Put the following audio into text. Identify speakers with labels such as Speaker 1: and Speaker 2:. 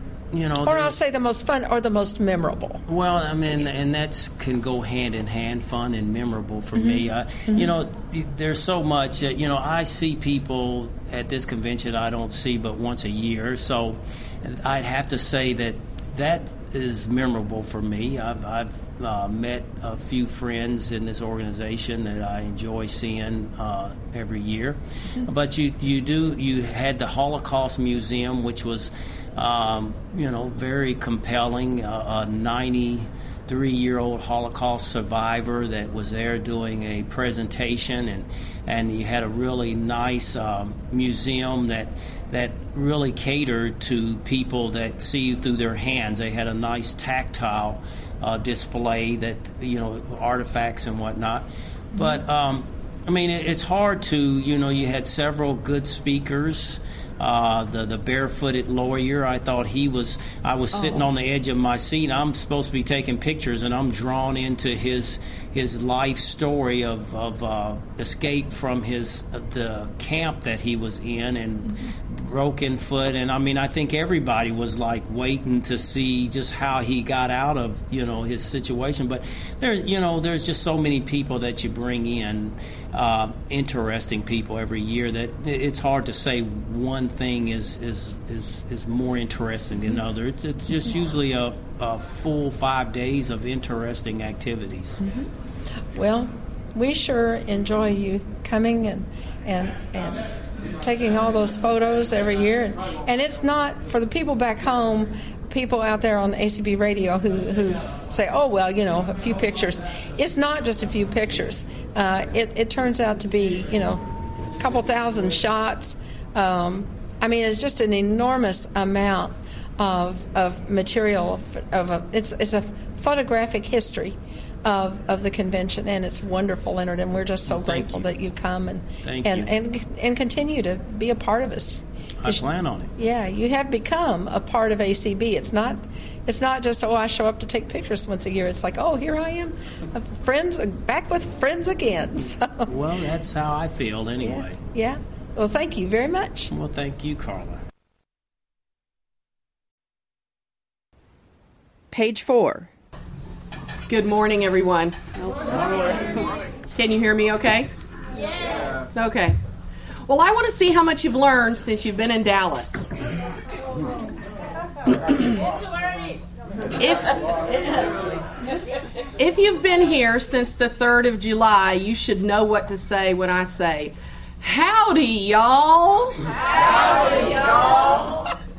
Speaker 1: you know,
Speaker 2: or I'll say the most fun or the most memorable.
Speaker 1: Well, I mean, and that's can go hand in hand, fun and memorable for mm-hmm. me. Uh, mm-hmm. You know, there's so much. Uh, you know, I see people at this convention I don't see but once a year, so I'd have to say that that is memorable for me. I've, I've uh, met a few friends in this organization that I enjoy seeing uh, every year. Mm-hmm. But you you do you had the Holocaust Museum, which was um, you know, very compelling. Uh, a 93 year old Holocaust survivor that was there doing a presentation, and, and you had a really nice um, museum that that really catered to people that see you through their hands. They had a nice tactile uh, display that you know artifacts and whatnot. But um, I mean, it's hard to you know you had several good speakers. Uh, the the barefooted lawyer. I thought he was. I was sitting oh. on the edge of my seat. I'm supposed to be taking pictures, and I'm drawn into his his life story of of uh, escape from his uh, the camp that he was in and mm-hmm. Broken foot. And I mean, I think everybody was like waiting to see just how he got out of you know his situation. But there, you know, there's just so many people that you bring in, uh, interesting people every year that it's hard to say one thing is is is, is more interesting than mm-hmm. other. It's, it's just usually a, a full five days of interesting activities.
Speaker 2: Mm-hmm. Well, we sure enjoy you coming and and and taking all those photos every year, and and it's not for the people back home. People out there on ACB radio who, who say, "Oh well, you know, a few pictures." It's not just a few pictures. Uh, it, it turns out to be, you know, a couple thousand shots. Um, I mean, it's just an enormous amount of, of material. Of, a, it's it's a photographic history of, of the convention, and it's wonderful, Leonard. And we're just so
Speaker 1: well,
Speaker 2: grateful
Speaker 1: you.
Speaker 2: that you come and
Speaker 1: thank
Speaker 2: and,
Speaker 1: you.
Speaker 2: and and continue to be a part of us.
Speaker 1: I plan on it.
Speaker 2: Yeah, you have become a part of ACB. It's not it's not just oh I show up to take pictures once a year. It's like oh here I am, uh, friends uh, back with friends again. So,
Speaker 1: well, that's how I feel anyway.
Speaker 2: Yeah. yeah. Well, thank you very much.
Speaker 1: Well, thank you, Carla.
Speaker 2: Page four.
Speaker 3: Good morning, everyone. Can you hear me okay?
Speaker 4: Yes.
Speaker 3: Okay. Well, I want to see how much you've learned since you've been in Dallas. if, if you've been here since the 3rd of July, you should know what to say when I say, Howdy, y'all.
Speaker 4: Howdy, y'all.